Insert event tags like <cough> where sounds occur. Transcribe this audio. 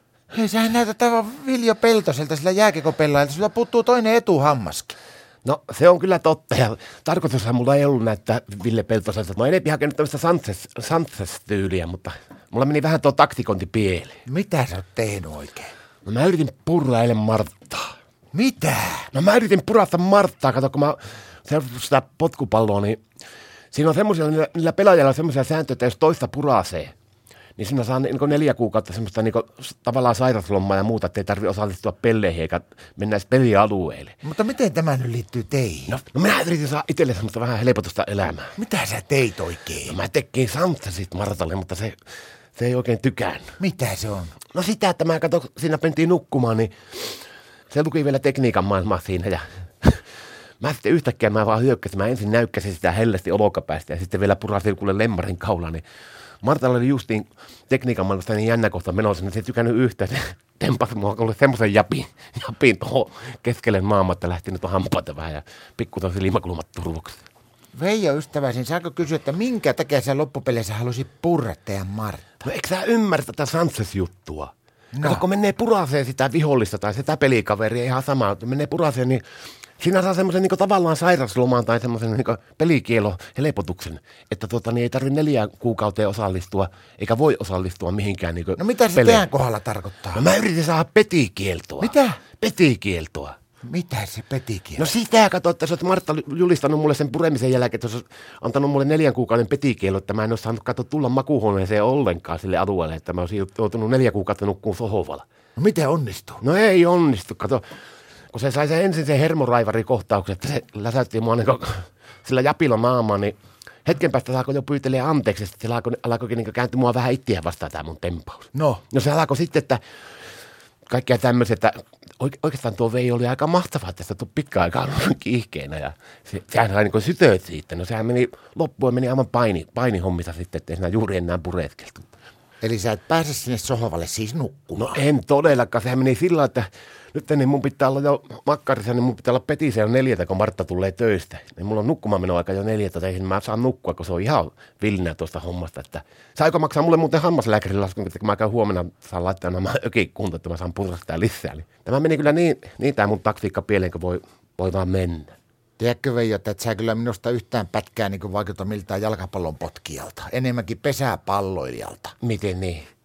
Hei, sähän näytät aivan Viljo Peltoselta sillä jääkikopelailta. Sulla puuttuu toinen etuhammaskin. No se on kyllä totta ja tarkoitushan mulla ei ollut näyttää Ville Peltoselta. Mä oon enempi hakenut tämmöistä Sanchez, Sanchez-tyyliä, mutta mulla meni vähän tuo taktikointi pieleen. Mitä sä oot tehnyt oikein? No mä yritin purra eilen Marttaa. Mitä? No mä yritin purata Marttaa, kato kun mä seurasin sitä potkupalloa, niin siinä on semmoisia, niillä, niillä pelaajilla on semmoisia sääntöjä, että jos toista purasee, niin siinä saa niin neljä kuukautta semmoista niin tavallaan sairauslommaa ja muuta, että ei tarvitse osallistua pelleihin eikä mennä edes pelialueelle. Mutta miten tämä nyt liittyy teihin? No, no minä yritin saada itselle semmoista vähän helpotusta elämää. Mitä sä teit oikein? No mä tekin Santasit Martalle, mutta se, se ei oikein tykännyt. Mitä se on? No sitä, että mä kato, siinä mentiin nukkumaan, niin se luki vielä tekniikan maailmaa siinä ja <laughs> mä sitten yhtäkkiä mä vaan hyökkäsin. Mä ensin näykkäsin sitä hellesti olokapäästä ja sitten vielä purasin kuule lemmarin kaulaa, niin Martalla oli justiin tekniikan maailmasta niin jännä kohta menossa, niin se ei tykännyt yhtään. Se <laughs> Tempasi mua kuule semmoisen japin, japin tuohon keskelle maamatta lähti nyt hampaita vähän ja pikku tosi limakulmat turvoksi. Veijo ystäväsi, niin saanko kysyä, että minkä takia sä loppupeleissä halusit purra teidän Martta? No eikö sä ymmärrä tätä Sanchez-juttua? No. No. Kato, kun menee puraseen sitä vihollista tai sitä pelikaveria, ihan sama, kun menee puraseen, niin siinä saa semmoisen niin tavallaan sairasloman tai semmoisen niin pelikielon helpotuksen, että tota, niin ei tarvitse neljään kuukauteen osallistua, eikä voi osallistua mihinkään niin No mitä se teidän kohdalla tarkoittaa? No mä yritin saada petikieltoa. Mitä? Petikieltoa. Mitä se petikin? No sitä kato, että sä oot Martta julistanut mulle sen puremisen jälkeen, että sä oot antanut mulle neljän kuukauden petikielon, että mä en ole saanut kato tulla makuuhuoneeseen ollenkaan sille alueelle, että mä olisin joutunut neljä kuukautta nukkuun sohovalla. No miten onnistuu? No ei onnistu, kato. Kun se sai sen ensin sen hermoraivarikohtauksen, että se läsäytti mua niin <laughs> sillä japilla naamaan, niin hetken päästä saako jo pyytelee anteeksi, että se alkoi, alkoikin niin kääntyä mua vähän ittiä vastaan tämä mun tempaus. No, No se alkoi sitten, että kaikkea tämmöistä, että oike- oikeastaan tuo vei oli aika mahtavaa, että sitä pitkään aikaa ollut <laughs> kiihkeenä ja se, sehän sai niin sytöt siitä. No sehän meni, loppuun meni aivan paini, painihommissa sitten, ettei siinä juuri enää puretkeltu. eli sä et pääse sinne sohvalle siis nukkumaan. No en todellakaan, sehän meni sillä lailla, että nyt niin mun pitää olla jo makkarissa, niin mun pitää olla petissä jo neljätä, kun Martta tulee töistä. Niin mulla on nukkumaan menoaika jo neljätä, tai mä saan nukkua, kun se on ihan villinä tuosta hommasta. Että, saiko maksaa mulle muuten hammaslääkärin laskun, että kun mä käyn huomenna, saan laittaa nämä ökikuntoon, että mä saan purrastaa lisää. Eli tämä meni kyllä niin, niin tämä mun taktiikka pieleen, kun voi, voi vaan mennä. Tiedätkö Veijo, että et sä kyllä minusta yhtään pätkää niin vaikuta miltään jalkapallon potkijalta. Enemmänkin pesäpalloilijalta. Miten niin?